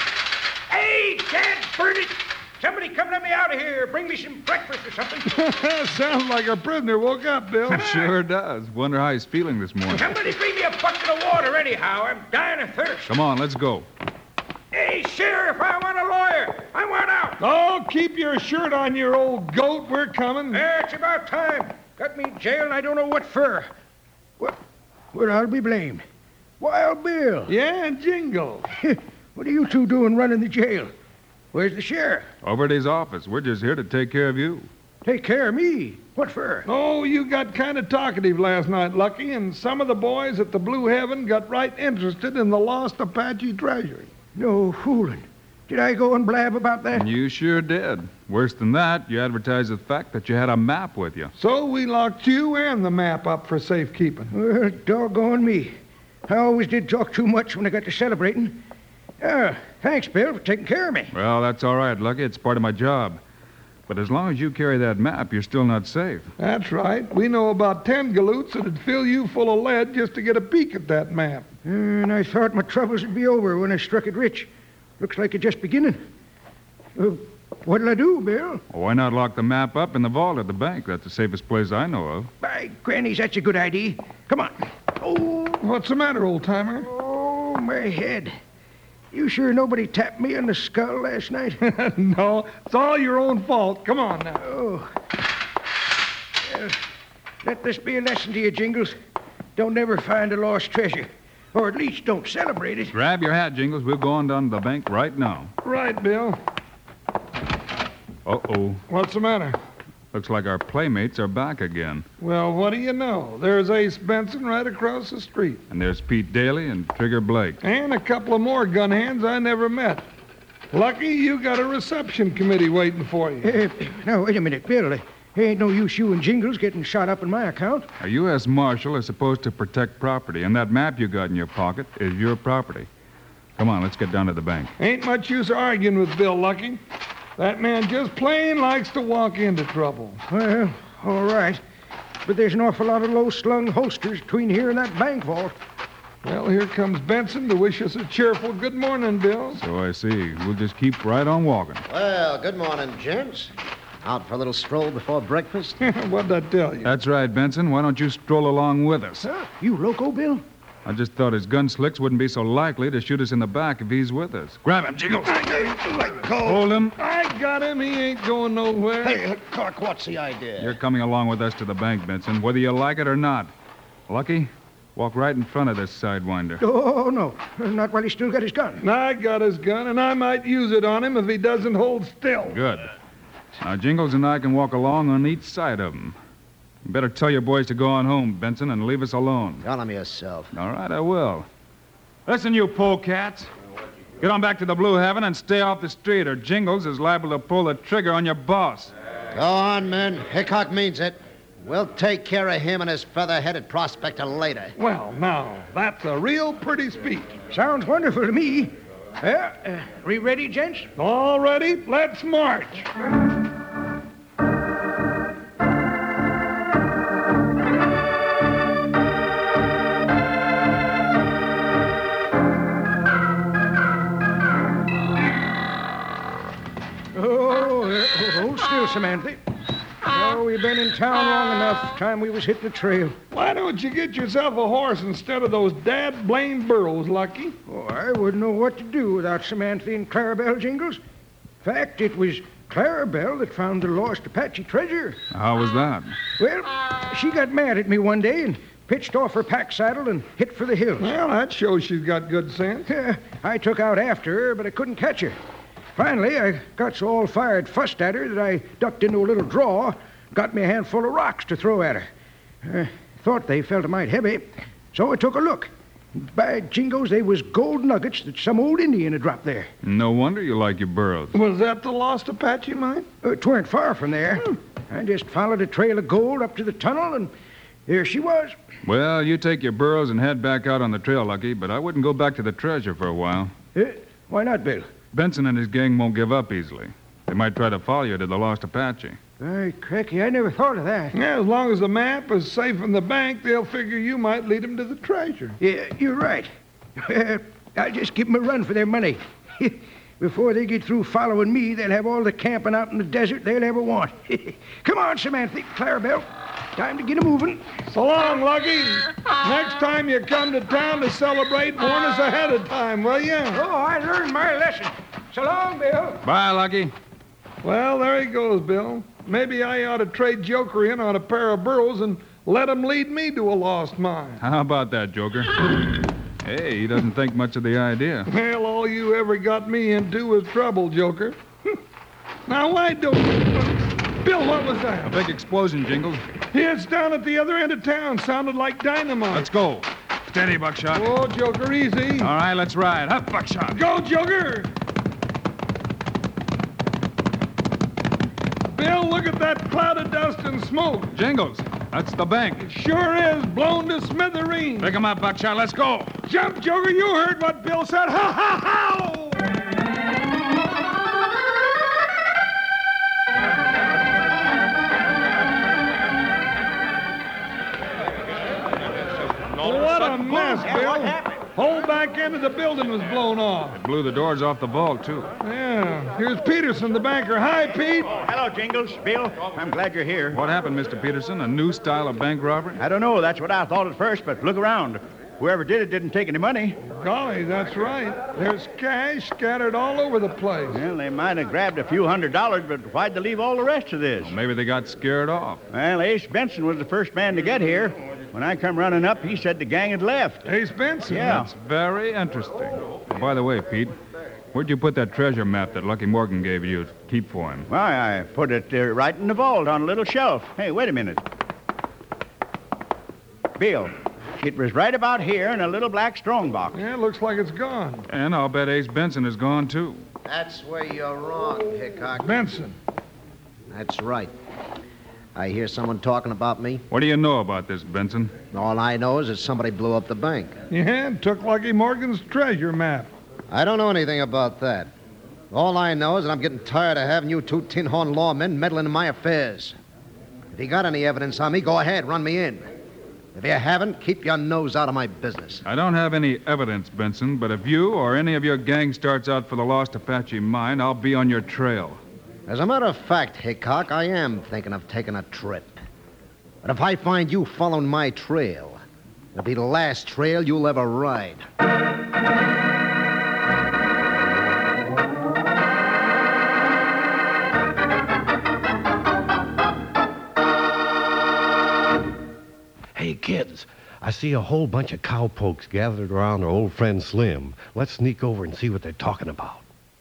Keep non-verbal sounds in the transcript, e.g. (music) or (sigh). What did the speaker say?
Hey, Dad, burn it! Somebody come let me out of here. Bring me some breakfast or (laughs) something. Sounds like a prisoner woke up, Bill. (laughs) (laughs) Sure does. Wonder how he's feeling this morning. Somebody bring me a bucket of water anyhow. I'm dying of thirst. Come on, let's go. Hey, Sheriff, I want a lawyer. I want out. Oh, keep your shirt on, you old goat. We're coming. Yeah, it's about time. Got me in jail and I don't know what for. Well, well I'll be blamed. Wild Bill, Yeah, Jingle. what are you two doing running the jail? Where's the sheriff? Over at his office. We're just here to take care of you. Take care of me. What for? Oh, you got kind of talkative last night, Lucky, and some of the boys at the Blue Heaven got right interested in the lost Apache treasure. No fooling. Did I go and blab about that? And you sure did. Worse than that, you advertised the fact that you had a map with you. So we locked you and the map up for safekeeping. Well, doggone me. I always did talk too much when I got to celebrating. Ah, thanks, Bill, for taking care of me. Well, that's all right, Lucky. It's part of my job. But as long as you carry that map, you're still not safe. That's right. We know about ten galoots that'd fill you full of lead just to get a peek at that map. And I thought my troubles would be over when I struck it rich. Looks like it's just beginning. Uh, what'll I do, Bill? Why not lock the map up in the vault at the bank? That's the safest place I know of. By grannies, that's a good idea. Come on. Oh, What's the matter, old timer? oh, my head. You sure nobody tapped me on the skull last night? (laughs) no, it's all your own fault. Come on now. oh. Well, let this be a lesson to you, Jingles. Don't ever find a lost treasure. Or at least don't celebrate it. (laughs) Grab your hat, Jingles. We're going down to the bank right now. Right, Bill. Uh oh. What's the matter? Looks like our playmates are back again. Well, what do you know? There's Ace Benson right across the street, And there's Pete Daly and Trigger Blake. and a couple of more gun hands I never met. Lucky you got a reception committee waiting for you. (laughs) Uh, now, wait a minute, Bill. There ain't no use you and Jingles getting shot up in my account. A U.S. Marshal is supposed to protect property, and that map you got in your pocket is your property. Come on, let's get down to the bank. Ain't much use arguing with Bill Lucky. That man just plain likes to walk into trouble. Well, all right. But there's an awful lot of low slung holsters between here and that bank vault. Well, here comes Benson to wish us a cheerful good morning, Bill. (laughs) So I see. We'll just keep right on walking. Well, good morning, gents. Out for a little stroll before breakfast? What'd I tell you? That's right, Benson. Why don't you stroll along with us? You loco, Bill? I just thought his gun slicks wouldn't be so likely to shoot us in the back if he's with us. Grab him, Jingles. Hold him. I got him. He ain't going nowhere. Clark, what's the idea? You're coming along with us to the bank, Benson, whether you like it or not. Lucky, walk right in front of this sidewinder. Oh, no. Not while he's still got his gun. I got his gun, and I might use it on him if he doesn't hold still. Good. Now, Jingles and I can walk along on each side of him. You better tell your boys to go on home, Benson, and leave us alone. Tell him yourself. All right, I will. Listen, you polecats. Get on back to the Blue Heaven and stay off the street, or Jingles is liable to pull the trigger on your boss. Go on, men. Hickok means it. We'll take care of him and his feather headed prospector later. Well, now, that's a real pretty speech. Sounds wonderful to me. Yeah, uh, we ready, gents? All ready? Let's march. Oh, uh, hold still, Samantha. Oh, we've been in town long enough. Time we was hitting the trail. Why don't you get yourself a horse instead of those dad blamed burros, Lucky? Oh, I wouldn't know what to do without Samantha and Clarabelle Jingles. Fact, it was Clarabelle that found the lost Apache treasure. How was that? Well, she got mad at me one day and pitched off her pack saddle and hit for the hills. Well, that shows she's got good sense. Uh, (laughs) I took out after her, but I couldn't catch her. Finally, I got so all fired fussed at her that I ducked into a little draw, got me a handful of rocks to throw at her. Uh, thought they felt a mite heavy, so I took a look. By jingoes, they was gold nuggets that some old Indian had dropped there. No wonder you like your burros. Was that the lost Apache mine? Uh, It weren't far from there. I just followed a trail of gold up to the tunnel, and there she was. Well, you take your burros and head back out on the trail, Lucky, but I wouldn't go back to the treasure for a while. Uh, why not, Bill? Benson and his gang won't give up easily. They might try to follow you to the Lost Apache. By cracky, I never thought of that. Yeah, as long as the map is safe in the bank, they'll figure you might lead them to the treasure. Yeah, you're right. (laughs) Well, I'll just give 'em a run for their money. (laughs) Before they get through following me, they'll have all the camping out in the desert they'll ever want. (laughs) Come on, Samantha, Clarabelle. Time to get 'em moving. So long, Lucky. Next time you come to town to celebrate, warn us ahead of time, will you? Oh, I learned my lesson. So long, Bill. Bye, Lucky. Well, there he goes, Bill. Maybe I ought to trade Joker in on a pair of burros and let him lead me to a lost mine. How about that, Joker? Hey, he doesn't think much of the idea. Well, all you ever got me into was trouble, Joker. (laughs) now, why don't Bill, what was A that? big explosion, Jingles. Yeah, it's down at the other end of town. Sounded like dynamite. Let's go. Steady, Buckshot. All Oh, Joker, easy. right, let's ride. Up, Buckshot. Go, Joker! Bill, look at that cloud of dust and smoke. Jingles, that's the bank. Sure is blown to smithereens. Pick him up, Buckshot. Let's go. Jump, Joker, you heard what Bill said. Ha ha ha! What a mess, Bill. Whole back end of the building was blown off. Blew the doors off the vault, too. Yeah. Here's Peterson, the banker. Hi, Pete. Hello, Jingles. Bill, I'm glad you're here. What happened, Mr. Peterson? A new style of bank robbery? I don't know. That's what I thought at first, but look around. Whoever did it didn't take any money. Golly, that's right. There's cash scattered all over the place. Well, they might have grabbed a few hundred dollars, but why'd they leave all the rest of this? Maybe they got scared off. Well, Ace Benson was the first man to get here. When I come running up, he said the gang had left. Ace Benson. Yeah. That's very interesting. By the way, Pete, where'd you put that treasure map that Lucky Morgan gave you to keep for him? Why, I put it uh, right in the vault on a little shelf. Hey, wait a minute. Bill, it was right about here in a little black strongbox. Yeah, looks like it's gone. And I'll bet Ace Benson is gone, too. That's where you're wrong, Hickok. Benson. That's right. I hear someone talking about me. What do you know about this, Benson? All I know is that somebody blew up the bank. Yeah, and took Lucky Morgan's treasure map. I don't know anything about that. All I know is that I'm getting tired of having you two tin horn lawmen meddling in my affairs. If you got any evidence on me, go ahead, run me in. If you haven't, keep your nose out of my business. I don't have any evidence, Benson, but if you or any of your gang starts out for the Lost Apache Mine, I'll be on your trail. As a matter of fact, Hickok, I am thinking of taking a trip. But if I find you following my trail, it'll be the last trail you'll ever ride. Hey, kids, I see a whole bunch of cowpokes gathered around our old friend Slim. Let's sneak over and see what they're talking about.